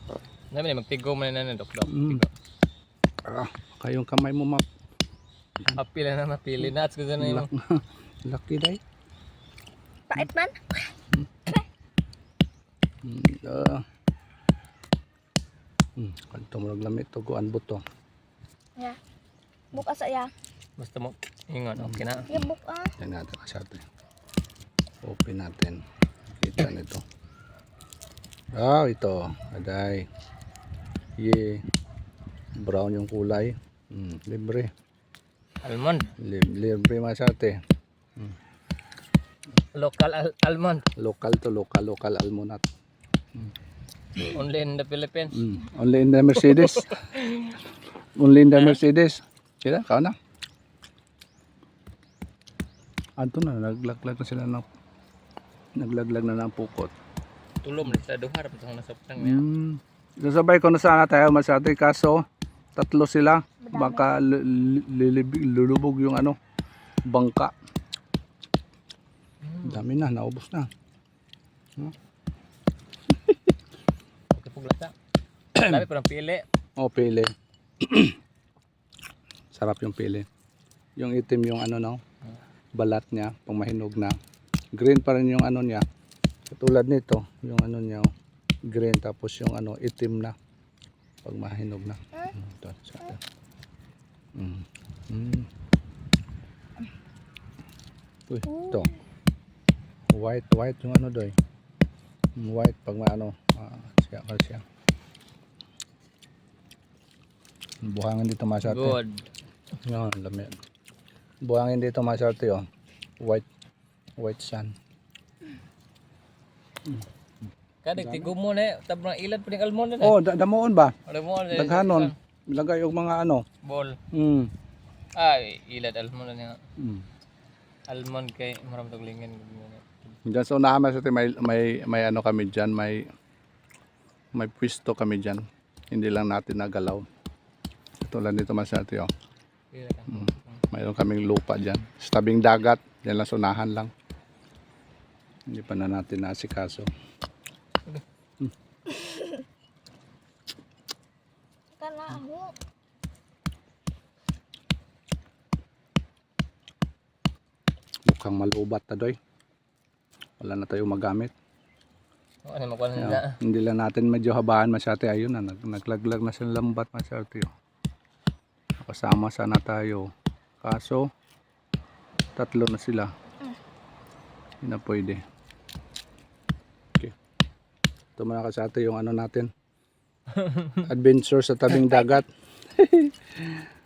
Namin, magtigo man na na, dok, dok. Mm. Ah, kayong kamay mo map. Apila na mapili na. At kung na yung Lucky day. Pait man. Hmm, ah. Hmm, kanto mo naglamit to kuan buto. Ya. Buka sa ya. basta mo ingon. Okay na. Ya buka. Yan natin kasi. Open natin. Kita nito. Ah, ito. Aday. Ye. Brown yung kulay. Hmm, libre. Almond. Lib- libre masate. Local al- almond. Local to local, local almonat. Only in the Philippines. Mm. Only in the Mercedes. Only in the Mercedes. Sila, kao na. Anto na, naglaglag na sila ng naglaglag na ng pukot. Tulom na sa duhar. Matang nasaptang niya. Mm. Sasabay ko na sana tayo masate kaso tatlo sila baka lulubog yung ano bangka. Dami na, naubos na. Okay po lasa. Dami parang pili. Oh, pili. Sarap yung pili. Yung itim yung ano no, balat niya, pang mahinog na. Green pa rin yung ano niya. Katulad nito, yung ano niya, oh, green tapos yung ano, itim na. Pag mahinog na. Ito, sa atin. Mm. Mm. Uy, ito. White, white yung ano doy. Mm, White pag maano, ah, siya ka siya. Buhangin dito masarte. Good. Yan, lamig. Buhangin dito masarte oh. White, white sun. Kada tigumo na. Tabang ilad pa ng almond na. Oh, da damoon ba? Ano mo? Daghanon. Ilagay yung mga ano. Ball. Mm. Ay, ilad almond na. Mm. Almond kay maram taglingan. Diyan sa unahan masarte may, may, may ano kami dyan, may may pwisto kami dyan. Hindi lang natin nagalaw. Tulad dito masarte oh. Mm. Mayroon kaming lupa dyan. Sa tabing dagat, yan lang sunahan lang. Hindi pa na natin nasikaso. Kana ako. Mukhang malubat na doy. Wala na tayong magamit. Ano mo kuha Kaya, nila? hindi lang natin medyo habaan masyate. Ayun na, nag, naglaglag na sa lambat masyate. Oh. Nakasama sana tayo. Kaso, tatlo na sila. Hindi na pwede. Ito muna kasate yung ano natin. Adventure sa tabing dagat.